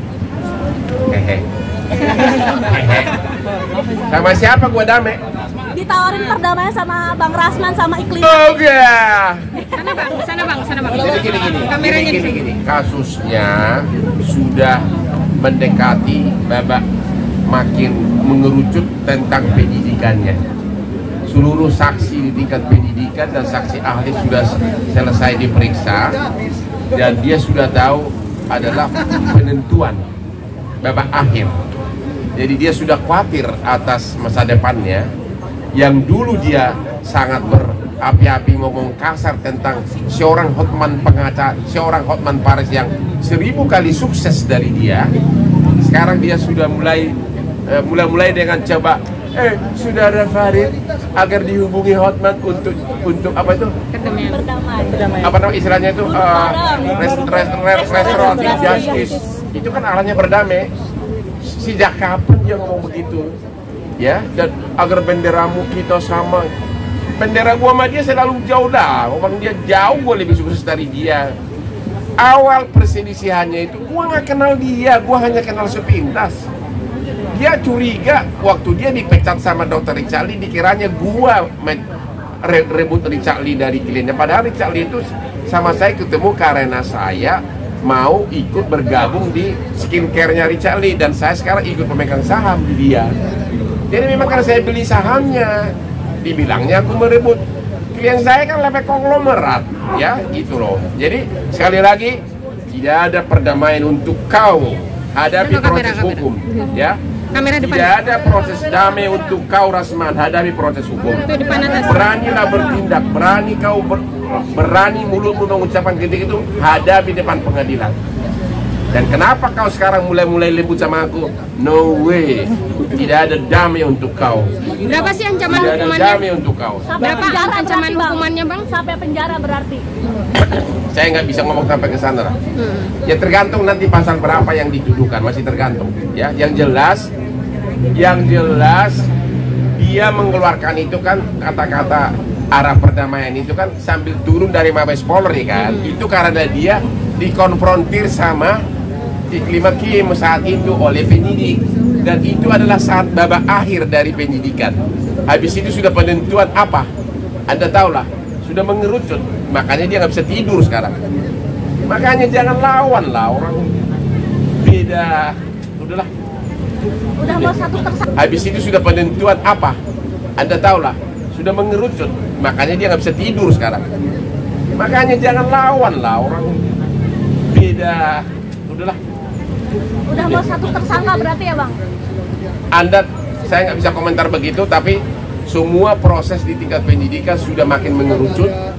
Hehe. Hehe. Sama siapa gua damai? Ditawarin perdamaian sama Bang Rasman sama Iklim. Oke. Sana bang, sana bang, sana bang. Jadi gini gini. Kameranya Gini, di gini, sini. gini. Kasusnya sudah mendekati babak makin mengerucut tentang penyidikannya. Seluruh saksi di tingkat penyidikan dan saksi ahli sudah selesai diperiksa dan dia sudah tahu adalah penentuan babak akhir. Jadi dia sudah khawatir atas masa depannya yang dulu dia sangat berapi-api ngomong kasar tentang seorang Hotman pengacara, seorang Hotman Paris yang seribu kali sukses dari dia. Sekarang dia sudah mulai eh, mulai-mulai dengan coba eh saudara Farid agar dihubungi Hotman untuk untuk apa itu? Kedemian. Berdamai. apa nama istilahnya itu? Uh, res- res- res- restoratif justice. Itu kan arahnya berdamai. Sejak kapan dia ngomong begitu? Ya dan agar benderamu kita sama. Bendera gua sama dia selalu jauh dah. Orang dia jauh gua lebih sukses dari dia. Awal perselisihannya itu gua nggak kenal dia. Gua hanya kenal sepintas dia curiga waktu dia dipecat sama dokter Richard Lee dikiranya gua re- rebut Richard Lee dari kliennya. Padahal Richard Lee itu sama saya ketemu karena saya mau ikut bergabung di skincare-nya Richard Lee dan saya sekarang ikut pemegang saham di dia. Jadi memang karena saya beli sahamnya dibilangnya aku merebut. Klien saya kan lebih konglomerat ya gitu loh. Jadi sekali lagi tidak ada perdamaian untuk kau hadapi proses hukum ya Kamera depan. tidak ada proses damai untuk kau Rasman hadapi proses hukum. Itu depan atas. Beranilah bertindak, berani kau ber- berani mulutmu mengucapkan kritik itu hadapi depan pengadilan. Dan kenapa kau sekarang mulai-mulai lembut sama aku? No way. Tidak ada damai untuk kau. Berapa sih ancaman Tidak ada hukumannya? damai untuk kau. Sampai Berapa penjara ancaman berarti, Bang? hukumannya, Bang? Sampai penjara berarti. Saya nggak bisa ngomong sampai ke sana. Hmm. Ya tergantung nanti pasal berapa yang dituduhkan, masih tergantung. Ya, yang jelas, yang jelas dia mengeluarkan itu kan kata-kata arah perdamaian itu kan sambil turun dari Mabes Polri kan. Itu karena dia dikonfrontir sama Iklim Hakim saat itu oleh penyidik dan itu adalah saat babak akhir dari penyidikan. Habis itu sudah penentuan apa? Anda tahulah, sudah mengerucut. Makanya dia nggak bisa tidur sekarang. Makanya jangan lawan lah orang beda. Udahlah. Udah mau satu tersangka. Habis itu sudah penentuan apa? Anda tahulah, sudah mengerucut. Makanya dia nggak bisa tidur sekarang. Makanya jangan lawan lah orang beda. Udahlah. Udah mau satu tersangka berarti ya Bang? Anda, saya nggak bisa komentar begitu, tapi semua proses di tingkat penyidikan sudah makin mengerucut.